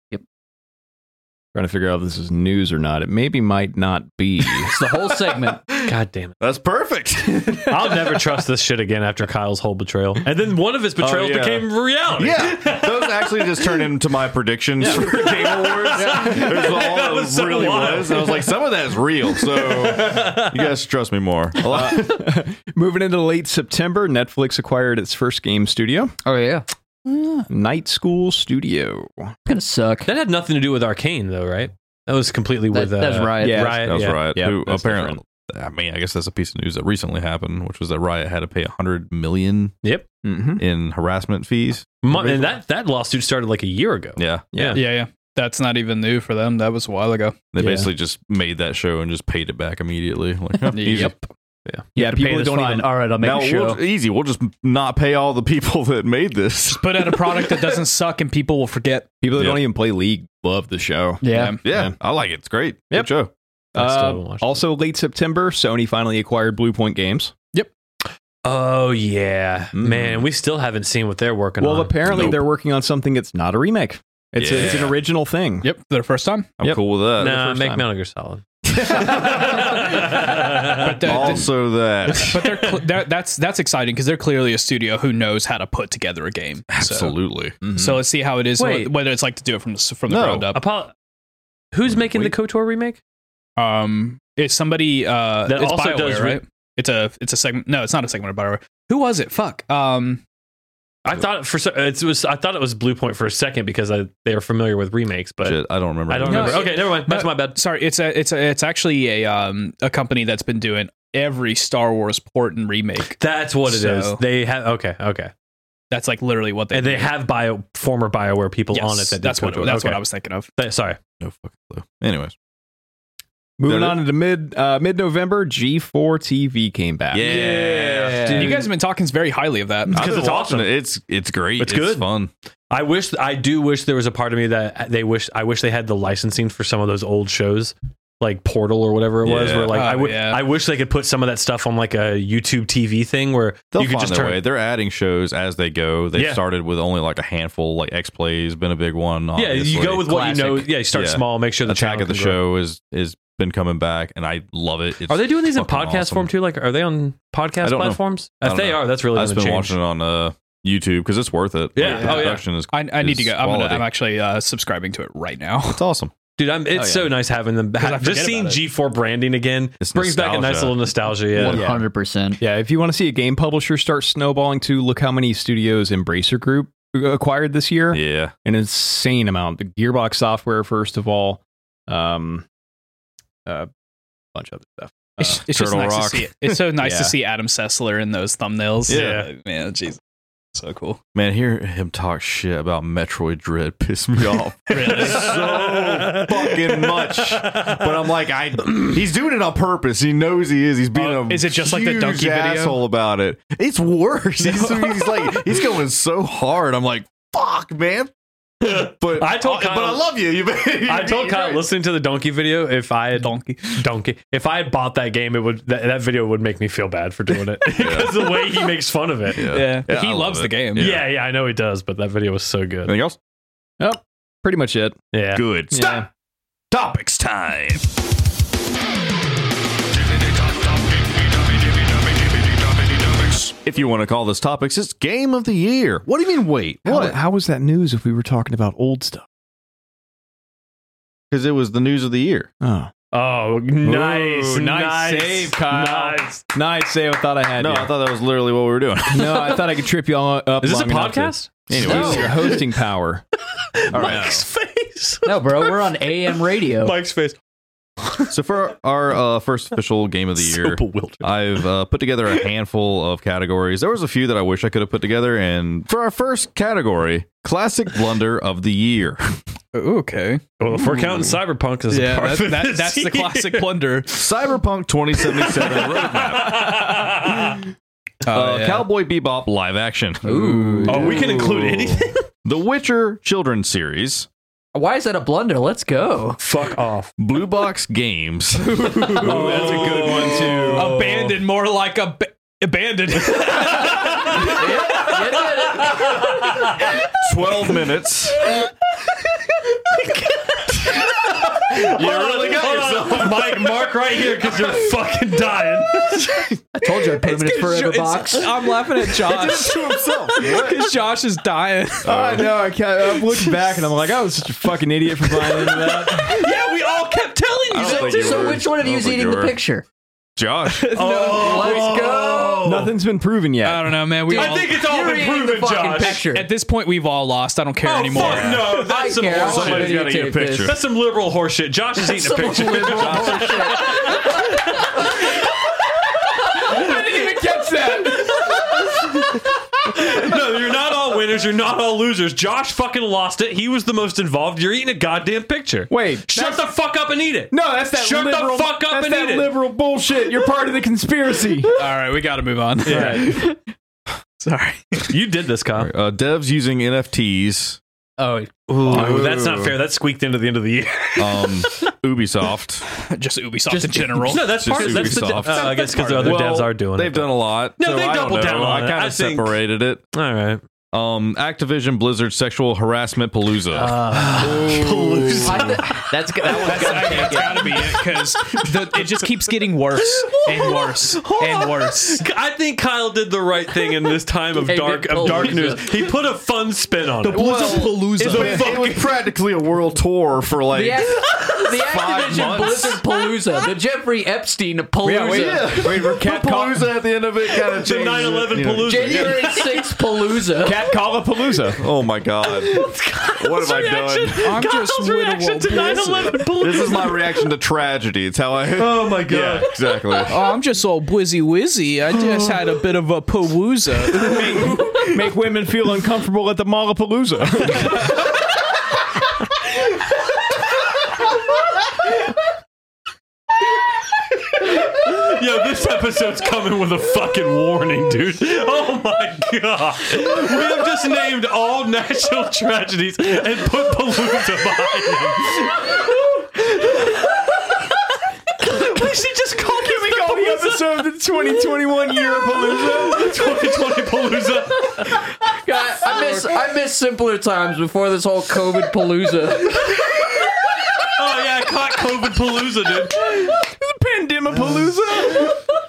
Yep. Trying to figure out if this is news or not. It maybe might not be. It's the whole segment. God damn it. That's perfect. I'll never trust this shit again after Kyle's whole betrayal. And then one of his betrayals Oh, yeah. became reality. yeah, those actually just turned into my predictions for Game Awards. There's all That that was so really wild. was. I was like, some of that is real, so you guys should trust me more. A lot- Uh, Moving into late September, Netflix acquired its first game studio, Oh yeah, it's Night School Studio. gonna suck. That had nothing to do with Arcane though, right? That was completely That- with uh, that's Riot. yeah, Riot. That was yeah. Riot. Yeah, who that's apparently, I mean, I guess that's a piece of news that recently happened, which was that Riot had to pay 100 million Yep. Mm-hmm. in harassment fees. Mo- and that that lawsuit started like a year ago. Yeah, Yeah. Yeah, yeah. That's not even new for them. That was a while ago. they Yeah. basically just made that show and just paid it back immediately. Like, huh, easy. Yep. Yeah, people don't even All right, I'll make now a show. we'll, easy. We'll just not pay all the people that made this. Put out a product that doesn't suck and people will forget. People that Yeah. don't even play League love the show. yeah. Yeah, Yeah. I like it. It's great. Yep. Good show. I still Uh, haven't watched also, late September, Sony finally acquired Blue Point Games. Oh yeah, Mm. man, we still haven't seen what they're working Well, on. apparently Nope. they're working on something that's not a remake. It's, a, it's an Yeah. original thing. Yep. Their first time. I'm Yep. cool with that. nah, first make time. Metal Gear Solid. But the- also that. but they're, cl- they're that's that's exciting because they're clearly a studio who knows how to put together a game. So, Absolutely. Mm-hmm. so let's see how it is. Wait. Whether it's like to do it from the, s- from the No. ground up. Apo- Who's making Wait. the KOTOR remake? Um, it's somebody uh, That it's also BioWare, does re- right? It's a it's a segment. No, it's not a segment of Bioware. Who was it? Fuck. Um, I thought for se- it was I thought it was Blue Point for a second because I, they are familiar with remakes, but Shit, I don't remember. I don't No, remember. it- okay, never mind. That's no. my bad. sorry. It's a it's a it's actually a um a company that's been doing every Star Wars port and remake. That's what it is. So- They have okay, okay, That's like literally what they and they do. have bio former Bioware people Yes, on it. That did that's what KOTOR. that's okay. what I was thinking of. Th- Sorry, No fucking clue. Anyways. Moving That it? on into mid uh, mid November, G4 TV came back. Yeah. You guys have been talking very highly of that. I've 'Cause been it's watching awesome. It. It's it's great. It's good. fun. I wish I do wish there was a part of me that they wish I wish they had the licensing for some of those old shows like Portal or whatever it was Yeah. where like I Oh, would yeah. I wish they could put some of that stuff on like a YouTube TV thing where They'll you could find just their turn way. They're adding shows as they go. They Yeah. started with only like a handful. Like X Play's been a big one. Yeah, you go with what you know. Classic. Yeah, you start Yeah. small, make sure the Attack channel of the can grow. show is is been coming back, and I love it. It's, Are they doing these in fucking podcast awesome. form too? Like are they on podcast I don't know. platforms? I If don't they know. are, that's really I've gonna been change. watching it on uh, YouTube because it's worth it. Yeah. Like, the Oh, yeah. production is I, I need to is go. I'm, gonna, quality. I'm actually uh, subscribing to it right now. it's awesome. Dude, I'm, it's yeah. Oh, so nice having them I back. Just forget seeing about it. G4 branding again It's brings back a nice nostalgia. little nostalgia. Yeah. One hundred percent. Yeah, if you want to see a game publisher start snowballing too, look how many studios Embracer Group acquired this year. Yeah, An insane amount. The Gearbox Software, first of all, um, uh, bunch of other stuff. It's, Uh, it's just Turtle nice Rock. to see. It. It's so nice to Yeah. see Adam Sessler in those thumbnails. Yeah. man, jeez. So cool. Man, hear him talk shit about Metroid Dread pissed me off Really? so fucking much. But I'm like, I he's doing it on purpose. He knows he Uh, is. He's being Oh, a is it just like the huge donkey video? asshole about it. It's worse. He's, he's like he's going so hard. I'm like, fuck, man. But uh, I told but Kyle- I love you. you I told Kyle listening to the donkey video if I had Donkey. donkey if I had bought that game it would that, that video would make me feel bad for doing it because the way he makes fun of it. Yeah. Yeah. Yeah, he I love loves the it. game. yeah, I know he does, but that video was so good. Anything else? Oh, pretty much it. Yeah. Good. Stop. Topics time. If you want to call this topics, it's game of the year. What do you mean? Wait, what? How was that news if we were talking about old stuff? Because it was the news of the year. Oh, Oh, nice, Ooh, nice save, Kyle. Nice. nice save. I thought I had. No, you. I thought that was literally what we were doing. no, I thought I could trip you all up. Is this a long enough to- podcast? Anyway, No. your hosting power. All right. Mike's face. No, bro, we're on AM radio. Mike's face. So for our uh, first official game of the So year, bewildered. I've uh, put together a handful of categories. There was a few that I wish I could have put together, and for our first category, classic blunder of the year. Okay. Well, if we're counting Cyberpunk as a Yeah. part That, of that, this that's the year. classic plunder. Cyberpunk 2077 roadmap. Oh, uh, yeah. Cowboy Bebop live action. Ooh. oh, we can include anything. The Witcher children's series. Why is that a blunder? Let's go. Fuck off. Blue Box Games. Oh, that's a good one too. Abandoned, more like a ba- abandoned. 12 minutes. You really got yourself, Mike. Mark right here because you're fucking dying. I told you I put him in his forever box. I'm laughing at Josh to himself. because Josh is dying. Uh, I know. I can't, uh, I'm looking back and I'm like, I was such a fucking idiot for buying into that. yeah, we all kept telling you. So, so which one of you is eating the picture? Oh Oh. Josh. Let's go. Nothing's been proven yet. I don't know, man. We all, it's all You're eating the fucking picture. at this point we've all lost. I don't care anymore. Oh, Fuck no, I that's some care. I horseshit. want Somebody's to gotta get a videotape this. picture. That's some liberal horseshit. Josh is eating a Some picture. liberal horseshit. no, you're not all winners. You're not all losers. Josh fucking lost it. He was the most involved. You're eating a goddamn picture. Wait, shut the fuck up and eat it. No, that's that. Shut the liberal, fuck up that's and that eat it. liberal bullshit. You're part of the conspiracy. All right, we got to move on. All right. Sorry. you did this, Kyle. Uh, devs using NFTs. Oh, Oh, that's not fair. That squeaked into the end of the year. Um, Ubisoft. Just Ubisoft in general. No, that's Just part. That's the. Ubisoft. Uh, I guess because the other Well, devs are doing They've it. done a lot. No, they I don't doubled down know. on I it. kind I of think- separated it. All right. Um, Activision Blizzard sexual harassment palooza. Uh, I th- that's good. That one's got to that's take it. gotta be it because it just keeps getting worse and worse and worse. I think Kyle did the right thing in this time of Hey, dark big of dark palooza. news. He put a fun spin on it. Palooza. It was practically a world tour for like. The, Ac- the Five Activision months. Blizzard Palooza, the Jeffrey Epstein Palooza, Wait, we're cat palooza at the end of it kind of The 9/11 palooza. January 6th Palooza. Cat call a palooza. Oh my god. what have I done? I'm just winnable. This is my reaction to tragedy. It's how I Oh my god. Yeah, exactly. Oh, I'm just all whizzy wizzy. I just had a bit of a palooza. Make women feel uncomfortable at the Malapalooza. Yo, this episode's coming with a fucking warning, dude. Oh my god. We have just named all national tragedies and put Palooza behind them. We should just call Can we All the episode of the 2021 year palooza. 2020 Palooza? God, I miss I miss simpler times before this whole COVID Palooza. Oh yeah, I caught COVID Palooza, dude. Pandemapalooza.